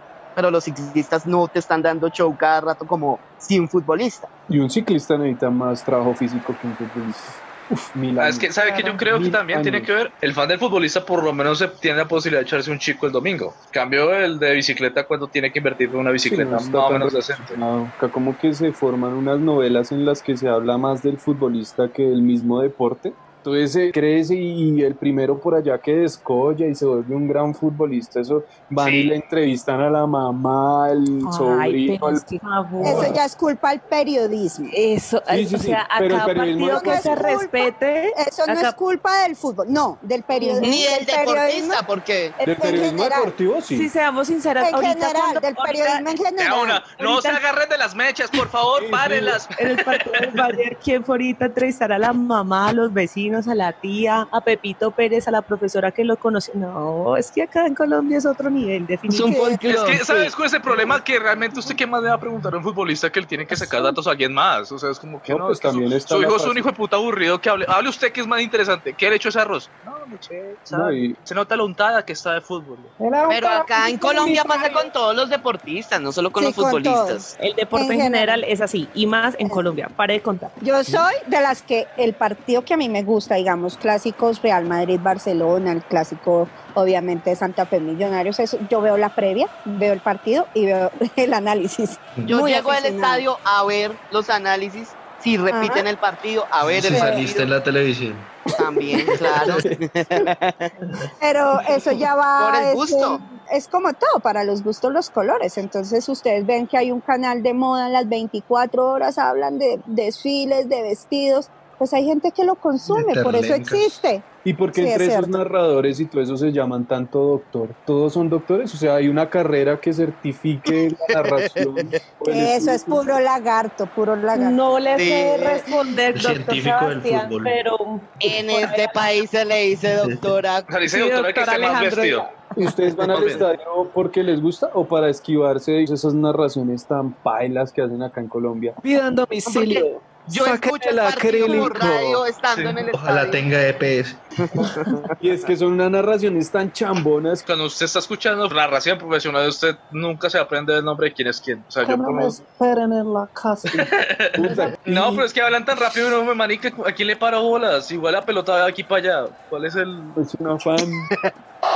Pero los ciclistas no te están dando show cada rato como sin futbolista. Y un ciclista necesita más trabajo físico que un futbolista. Uf, mil Ah, años. es que, ¿sabe que Yo creo que Mil también tiene años. que ver, el fan del futbolista por lo menos se- tiene la posibilidad de echarse un chico el domingo. Cambio el de bicicleta cuando tiene que invertir en una bicicleta Sí, no, más o está menos tan decente. relacionado. Acá como que se forman unas novelas en las que se habla más del futbolista que del mismo deporte. Entonces eh, crece y el primero por allá que descolla y se vuelve un gran futbolista. Eso van y le entrevistan a la mamá, al sobrino, al Eso ya es culpa del periodismo. Eso, Sí, sí, o sí, sea, a pero el cada periodismo partido lo que hace. se respete. Eso no acá- es culpa del fútbol, no, del periodismo. Ni del deportista, porque... del periodismo deportivo, sí. Si seamos sinceras, En ahorita general, cuando- del ahorita- periodismo en general. Ya, una, no se agarren de las mechas, por favor, párenlas. En el partido del Bayern, ¿quién fue ahorita a entrevistar a la mamá, a los vecinos, a la tía, a Pepito Pérez, a la profesora que lo conoció? No, es que acá en Colombia es otro nivel, definitivamente. Es que, ¿sabes cuál es el problema? Que realmente usted qué más le va a preguntar a un futbolista que él tiene que sacar datos a alguien más. O sea, es como que No, no, pues es que su- también su, está la hijo es un frase. hijo de puta aburrido que hable. Hable usted que es más interesante. ¿Qué le hecho ese arroz? No, no sé, sabe. No, y- Se nota la untada que está de fútbol. Pero acá en Colombia pasa con todos los deportistas, no solo con Sí, los con futbolistas. todos. El deporte en general es así, y más en Colombia. Pare de contar. Eh. Yo soy de las que el partido que a mí me gusta, digamos, clásicos Real Madrid, Barcelona, el clásico obviamente Santa Fe Millonarios, eso, yo veo la previa, veo el partido y veo el análisis. Yo Muy llego al aficionada. estadio a ver los análisis, si repiten el partido, a ver Sí. el Saliste partido en la televisión. también, claro. Pero eso ya va. Por el es gusto. que- Es, como todo, para los gustos los colores. Entonces ustedes ven que hay un canal de moda, en las 24 horas hablan de desfiles, de vestidos. Pues hay gente que lo consume, por eso terlencas. existe. ¿Y por qué Sí, es entre esos cierto. narradores y todo eso se llaman tanto doctor? ¿Todos son doctores? O sea, hay una carrera que certifique la narración. o el Eso estudio. es puro lagarto, puro lagarto. No le Sí. sé El responder, doctor científico del Sebastián, fútbol. pero... En este país se le dice doctora. Se le dice doctora que esté más vestido. ¿Y ustedes van al También. estadio porque les gusta o para esquivarse de esas narraciones tan pailas que hacen acá en Colombia? Pidan domicilio. Yo escucho el el partido acrílico. por radio estando en el Ojalá estadio. tenga E EPS. Y es que son unas narraciones tan chambonas. Cuando usted está escuchando narración profesional, usted nunca se aprende el nombre de quién es quién. O sea, yo por lo- No me esperen en la casa. No, pero es que hablan tan rápido, no me manica, ¿a quién le paro bolas? Igual la pelota va aquí para allá. ¿Cuál es el...? Es un afán.